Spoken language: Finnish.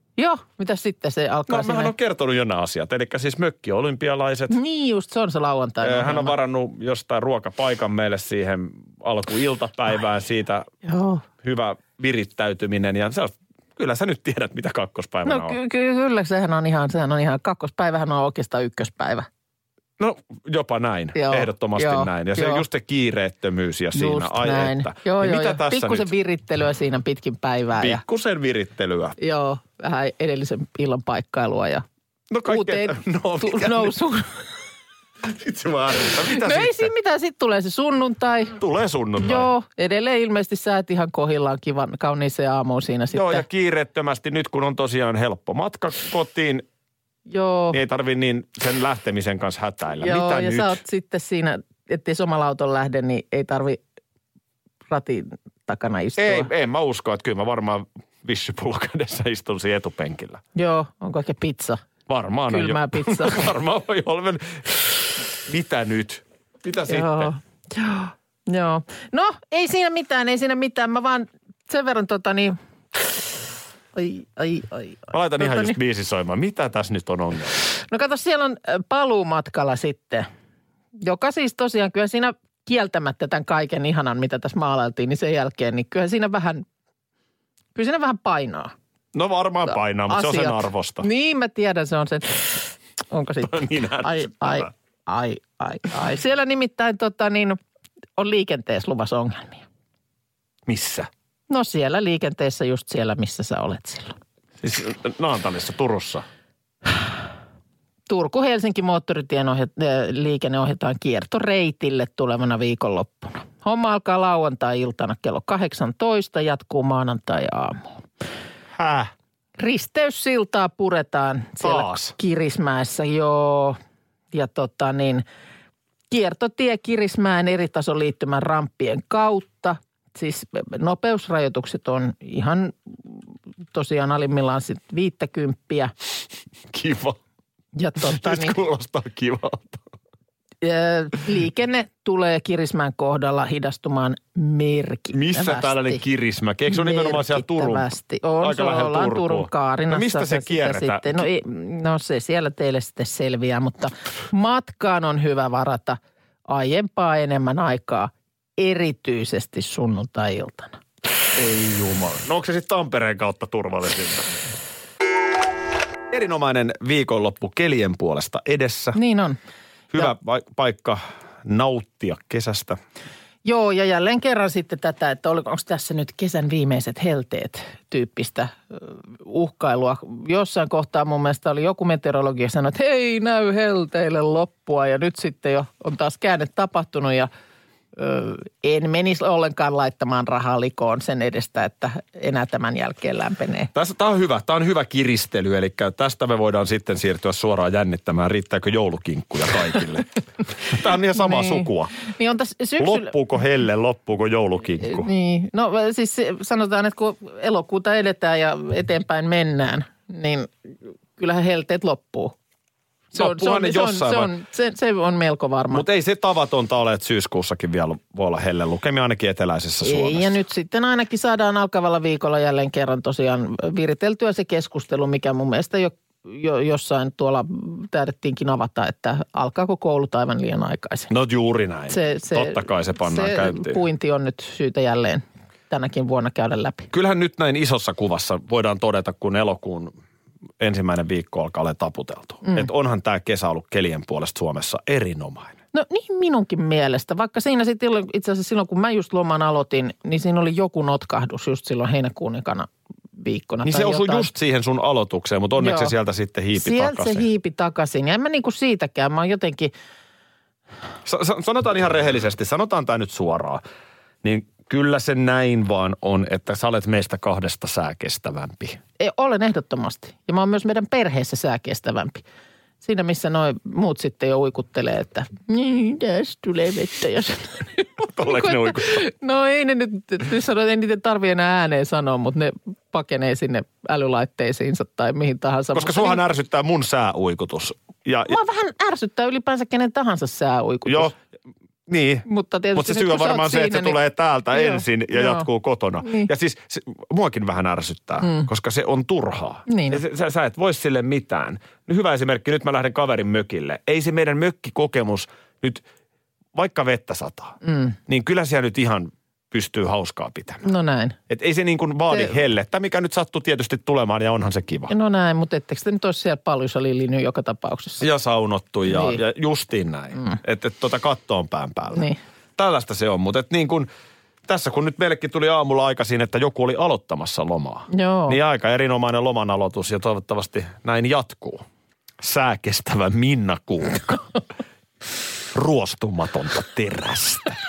Joo, mitä sitten se alkaa No sinne? mähän on kertonut jo nämä asiat. Eli siis mökki olympialaiset. Niin just, se on se lauantai. Ö, Hän on varannut jostain ruokapaikan meille siihen alkuiltapäivään siitä Joo. hyvä virittäytyminen ja se on, kyllä sä nyt tiedät mitä kakkospäivänä No on. ky- ky- kyllä, sehän on ihan, sehän on ihan, kakkospäivähän on oikeastaan ykköspäivä. No jopa näin, Joo, joo, ehdottomasti joo, joo, näin. Ja se joo. on just se kiireettömyys ja just siinä ai näin. että. Joo, niin joo, mitä joo. tässä Pikkusen nyt? virittelyä siinä pitkin päivää ja Pikkusen virittelyä. joo, vähän edellisen illan paikkailua ja No kaikkea. uuteen No tu- mikä nyt? nousuun. Vitsi mä ärsytän. Mitä No ei sitten? siinä mitään, sitten tulee se sunnuntai. Tulee sunnuntai. Joo, edelleen ilmeisesti säät ihan kohillaan kivan, kauniiseen aamuun siinä sitten. Joo, ja kiireettömästi nyt kun on tosiaan helppo matka kotiin, Joo, niin ei tarvi niin sen lähtemisen kanssa hätäillä. joo Mitä ja nyt? sä oot siis sitten siinä, ettei jos omalla autolla lähde, niin ei tarvi ratin takana istua. Ei, en mä usko, että kyllä mä varmaan vissypullo kädessä istun siinä etupenkillä. Joo, on kaikkea pizza. Varmaan on Kylmää jo. pizzaa. Varmaan voi olla. Mitä nyt? Mitä Joo. sitten? Joo. Joo. No, ei siinä mitään, ei siinä mitään. Mä vaan sen verran tota niin... Ai, ai, ai, ai. Mä laitan ihan Tota just biisi soimaan. Mitä tässä nyt on ongelma? No kato, siellä on ö, paluumatkalla sitten, joka siis tosiaan kyllä siinä kieltämättä tämän kaiken ihanan, mitä tässä maalailtiin, niin sen jälkeen, niin kyllä siinä vähän, kyllä siinä vähän painaa. No varmaan painaa, mutta se on sen asiat. arvosta. Niin, mä tiedän, se on sen. Onko sitten? Niin Ai, ärsyttävää. ai, ai, ai, ai. Siellä nimittäin tota, niin, on liikenteessä luvassa ongelmia. Missä? No siellä liikenteessä just siellä, missä sä olet silloin. Siis Naantalissa, Turussa. Turku-Helsinki moottoritien ohja- ö, eh, liikenne ohjataan kiertoreitille tulevana viikonloppuna. Homma alkaa lauantai-iltana kello 18, jatkuu maanantai-aamuun. Häh? Risteyssiltaa puretaan siellä Taas? Kirismäessä, joo. Ja tota niin, kiertotie Kirismäen eri tasoliittymän ramppien kautta. Siis nopeusrajoitukset on ihan tosiaan alimmillaan sit 50. Kiva. Ja tota Nyt niin, kuulostaa kivalta. ö, liikenne tulee Kirismäen kohdalla hidastumaan merkittävästi. Missä tällainen kirismä? Eikö se ole nimenomaan siellä Turun? Merkittävästi. On, aika se lähellä ollaan Turkua. Turun Kaarinassa. No mistä se sitä kierretään? Sitten. No, ei, no se siellä teille sitten selviää, mutta matkaan on hyvä varata aiempaa enemmän aikaa, erityisesti sunnuntai-iltana. Ei jumala. No onko se sitten Tampereen kautta turvallisinta? Erinomainen viikonloppu kelien Mm, puolesta edessä. Niin on. Hyvä vai- paikka nauttia kesästä. Joo, ja jälleen kerran sitten tätä, että onko tässä nyt kesän viimeiset helteet tyyppistä ö, uhkailua. Jossain kohtaa mun mielestä oli joku meteorologi ja sanoi, että hei, näy helteille loppua. Ja nyt sitten jo on taas käänne tapahtunut ja ö, en menisi ollenkaan laittamaan rahaa likoon sen edestä, että enää tämän jälkeen lämpenee. Tässä, tämä on hyvä, tämä on hyvä kiristely, eli tästä me voidaan sitten siirtyä suoraan jännittämään, riittääkö joulukinkkuja kaikille. tämä on ihan samaa Niin. sukua. Niin on tässä syksyllä... Loppuuko helle, loppuuko joulukinkku? Niin, no siis se- sanotaan, että kun elokuuta edetään ja eteenpäin mennään, niin kyllähän helteet loppuu. Loppuuhan ne se on, jossain se, vai- on, se, se on melko varma. Mutta ei se tavatonta ole, että syyskuussakin vielä voi olla helle lukemia ainakin eteläisessä Suomessa. ei, ja nyt sitten ainakin saadaan alkavalla viikolla jälleen kerran tosiaan viriteltyä se keskustelu, mikä mun mielestä jo, jo jossain tuolla täydettiinkin avata, että alkaako koulut aivan liian aikaisin. No juuri näin. Totta kai se pannaan se käyntiin. puinti on nyt syytä jälleen tänäkin vuonna käydä läpi. Kyllähän nyt näin isossa kuvassa voidaan todeta, kun elokuun ensimmäinen viikko alkaa olla taputeltu. Mm. Että onhan tämä kesä ollut kelien puolesta Suomessa erinomainen. No niin minunkin mielestä, vaikka siinä sitten oli- itse asiassa silloin, kun mä just loman aloitin, niin siinä oli joku notkahdus just silloin heinäkuun ekana viikkona. Niin tai se osui jotain. just siihen sun aloitukseen, mutta onneksi Joo. se sieltä sitten hiipi Sieltä takaisin. se hiipi takaisin. Ja en mä niinku siitäkään, mä oon jotenkin, Sa- sa- sanotaan ihan rehellisesti, sanotaan tämä nyt suoraan. Niin kyllä se näin vaan on, että sä olet meistä kahdesta sääkestävämpi. ei, e, olen ehdottomasti. Ja mä oon myös meidän perheessä sääkestävämpi. Siinä, missä noin muut sitten jo uikuttelee, että niin, tässä tulee vettä. Ja Olleko ne uikuttaa? No ei ne nyt, nyt sano, ei niitä tarvi enää ääneen sanoa, mutta ne pakenee sinne älylaitteisiinsa tai mihin tahansa. Koska Mutta suohan niin- ärsyttää mun sääuikutus. Ja, ja, Mua vähän ärsyttää ylipäänsä kenen tahansa sääuikutus. joo, niin. Mutta tietysti Mutta se nyt, syy kun on sä oot varmaan se, että siinä, niin- se tulee täältä Joo, ensin ja joo. jatkuu kotona. Niin. Mm. Ja siis se, muakin vähän ärsyttää, koska se on turhaa. Niin. Ja se- Sä, sä et voi sille mitään. No Hyvä esimerkki, nyt mä lähden kaverin mökille. Ei se meidän mökkikokemus nyt, vaikka vettä sataa, mm. niin kyllä siellä nyt ihan pystyy hauskaa pitämään. No näin. Et ei se niin kuin vaadi Se- se... hellettä, mikä nyt sattuu tietysti tulemaan ja onhan se kiva. No näin, mutta ettekö te nyt ole siellä paljon linjy joka tapauksessa? Ja saunottu ja, Niin. niin. ja justiin näin. Mm. Että et, tota kattoon pään päällä. Niin. Tällaista se on, mutta et niin kun, tässä kun nyt meillekin tuli aamulla aikaisin, että joku oli aloittamassa lomaa. Joo. Niin aika erinomainen loman aloitus ja toivottavasti näin jatkuu. Sääkestävä Minna Kuukka. Ruostumatonta terästä.